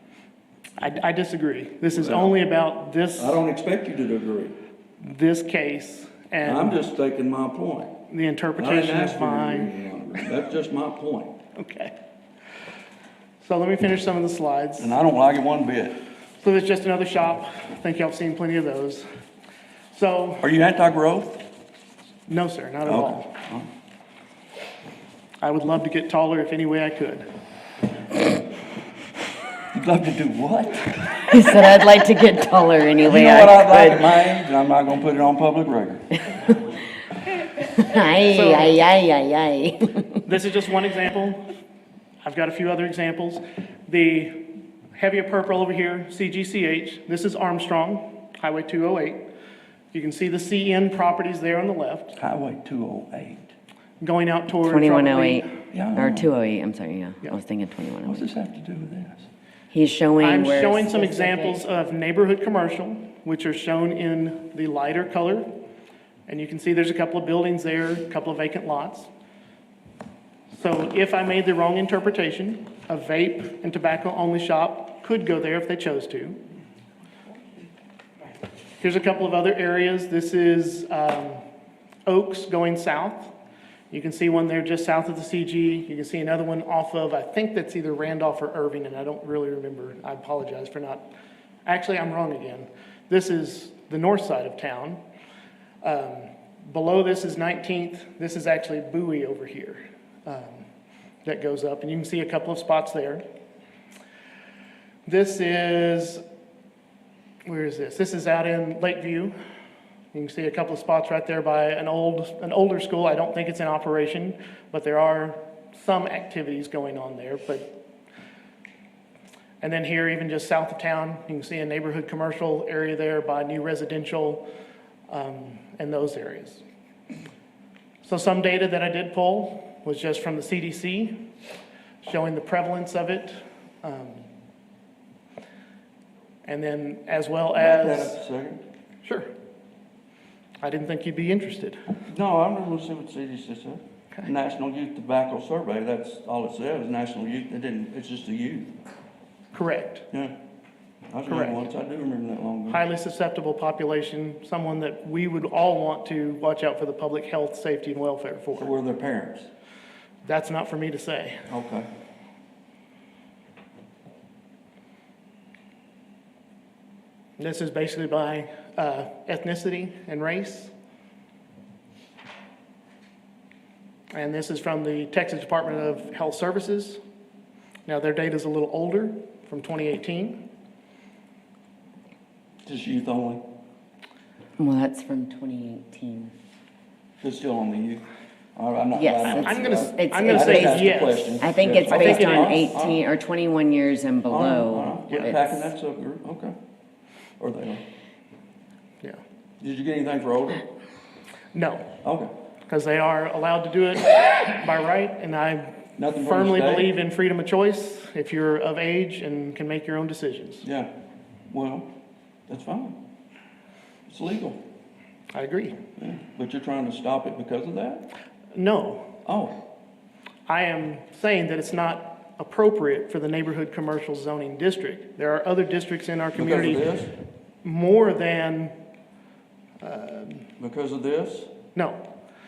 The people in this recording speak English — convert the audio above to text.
I, I disagree. This is only about this, I don't expect you to agree. this case I'm and just taking my point. the I didn't interpretation ask of you to mine. agree, Amber. That's just my point. Okay. So let me finish some of the slides. And I don't like it one bit. So there's just another shop. I think y'all have seen plenty of those. So, Are you anti-growth? no, sir, not at Okay. all. I would love to get taller if any way I could. You'd love to do what? He said, I'd like to get taller anyway. You know what I'd like at I my age, and I'm not gonna put it on public record. could." Ay, So- ay, ay, ay, ay. This is just one example. I've got a few other examples. The heavier purple over here, CGCH, this is Armstrong, Highway 208. You can see the CN properties there on the left, Highway two oh eight. going out towards. probably- 2108, Yeah, I or know. 208, I'm sorry, yeah. Yeah. I was thinking What's 2108. this have to do with this? He's showing I'm where. showing some examples of neighborhood commercial, which are shown in the lighter color. And you can see there's a couple of buildings there, a couple of vacant lots. So if I made the wrong interpretation, a vape and tobacco-only shop could go there if they chose to. Here's a couple of other areas. This is um, Oaks going south. You can see one there just south of the CG. You can see another one off of, I think that's either Randolph or Irving, and I don't really remember. I apologize for not, actually, I'm wrong again. This is the north side of town. Um, Below this is 19th. This is actually Bowie over here um, that goes up, and you can see a couple of spots there. This is where is this? This is out in Lakeview. You can see a couple of spots right there by an old, an older school. I don't think it's in operation, but there are some activities going on there, but. And then here, even just south of town, you can see a neighborhood commercial area there by new residential, um, and those areas. So some data that I did pull was just from the CDC, showing the prevalence of it. um, And then as well Back as. that up a second. Sure. I didn't think you'd be interested. No, I'm just gonna see what CDC said. National Youth Tobacco Survey, that's all it said, is national youth, it didn't, it's just the youth, Correct. yeah. I was Correct. young once, I do remember that long ago. Highly susceptible population, someone that we would all want to watch out for the public health, safety, and welfare So for. were their parents, That's not for me to say. okay. This is basically by uh, ethnicity and race. And this is from the Texas Department of Health Services. Now, their data's a little older, from 2018. Just youth only, Well, that's from 2018. just still on the youth. All right, I'm not. Yes, I'm- it's- I'm gonna, s- It's- I'm gonna it's say based- That's the question. yes. I think it's I think based it on is. Oh, 18 or 21 years and All right, all right. below. We're It's- packing that subgroup, okay. Or they are. Yeah. Did you get anything for older? No, Okay. because they are allowed to do it by right, and I Nothing from the firmly state? believe in freedom of choice if you're of age and can make your own decisions. Yeah, well, that's fine. It's legal, I agree. yeah. But you're trying to stop it because of that? No, Oh, I am saying that it's not appropriate for the neighborhood commercial zoning district. There are other districts in our because of community this? more than, Because of this? no,